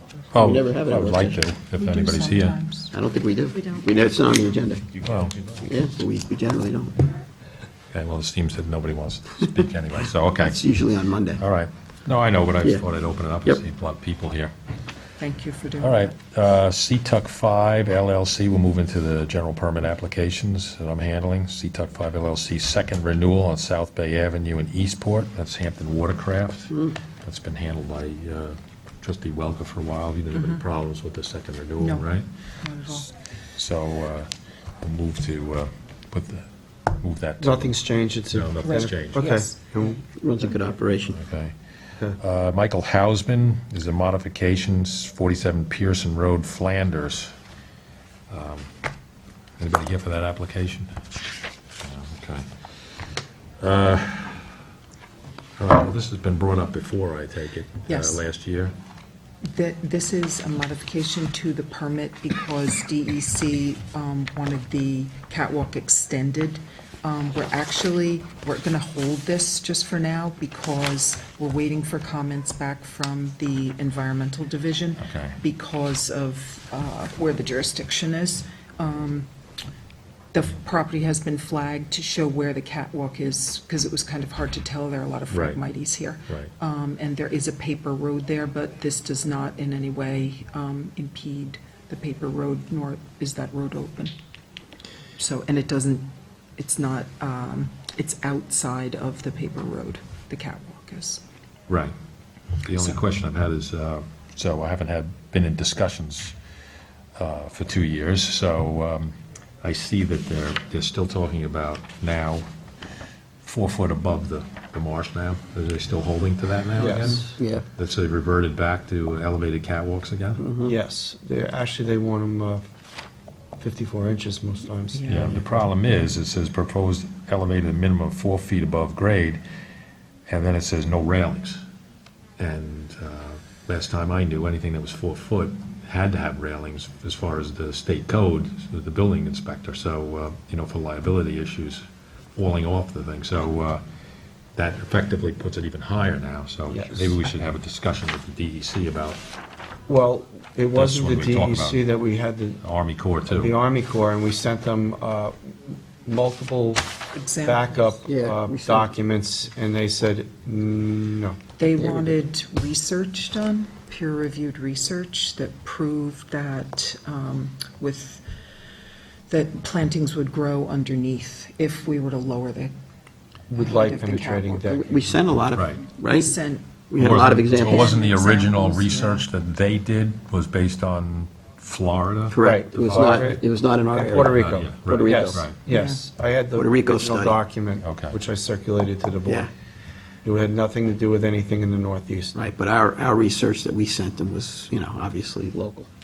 Oh, never have it at I would work like to, session. if We do anybody's here. sometimes. I don't think we do. We don't. know it's not on the agenda. Well, Yeah, but we we generally don't. okay, well, it seems that nobody wants to speak anyway, so, okay. It's usually on Monday. All right. No, I know, but I Yeah. just thought I'd open it up and Yep. see a lot of people here. Thank you for doing that. All right, uh, CTUC 5 LLC, we'll move into the general permit applications that I'm handling. CTUC 5 LLC, second renewal on South Bay Avenue in Eastport, that's Hampton Watercraft. Hmm. That's been handled by uh, trustee Welker for a while. You didn't have any problems with the second renewal, Mm-hmm. No. right? Not at all. So uh, we'll move to, uh, put the, move that. to- Nothing's changed, it's. No, nothing's changed. Okay. Yes. Runs a good operation. Okay. Uh, Michael Hausman is a modifications, 47 Pearson Road, Flanders. Um, Anybody here for that application? No, Okay. Uh, All right, well, this has been brought up before, I take it? uh, Yes. Last year? Th- This is a modification to the permit because DEC um, wanted the catwalk extended. Um, We're actually, we're going to hold this just for now because we're waiting for comments back from the Environmental Division. Okay. Because of uh, where the jurisdiction is. Um, The property has been flagged to show where the catwalk is because it was kind of hard to tell. There are a lot of Right. fragmites here. Right. Um, And there is a paper road there, but this does not in any way um, impede the paper road, nor is that road open. So, and it doesn't, it's not, um, it's outside of the paper road, the catwalk is. Right. The only So- question I've had is, uh, so I haven't had, been in discussions uh, for two years, so um, I see that they're, they're still talking about now, four foot above the, the marsh now. Are they still holding to that now again? Yes. Yeah. That's they reverted back to elevated catwalks again? Mm-hmm. Yes, they, actually, they want them uh, 54 inches most times. Yeah. Yeah, the problem is, it says proposed elevated minimum of four feet above grade, and then it says no railings. And uh, last time I knew, anything that was four foot had to have railings as far as the state code, the building inspector, so, uh, you know, for liability issues, falling off the thing. So uh, that effectively puts it even higher now, so Yes. maybe we should have a discussion with the DEC about Well, it wasn't the when we talk about it. DEC that we had the, Army Corps too. the Army Corps, and we sent them uh, multiple Examples. backup Yeah, uh, we sent- documents, and they said, "Mm, no. They wanted research done, peer-reviewed research that proved that um, with, that plantings would grow underneath if we were to lower the. We'd height like of the penetrating catwalk. deck. We sent a lot of, Right. We right? sent We had a lot of Wasn't- examples. It wasn't the original Examples, yeah. research that they did, was based on Florida? Correct. It was not, it was not an Puerto article. Uh, Rico. yeah, Puerto right, Rico. Yes, right. yes. I had the Puerto Rico original study. document, Okay. which I circulated to the board. Yeah. It had nothing to do with anything in the Northeast. Right, but our, our research that we sent them was, you know, obviously local.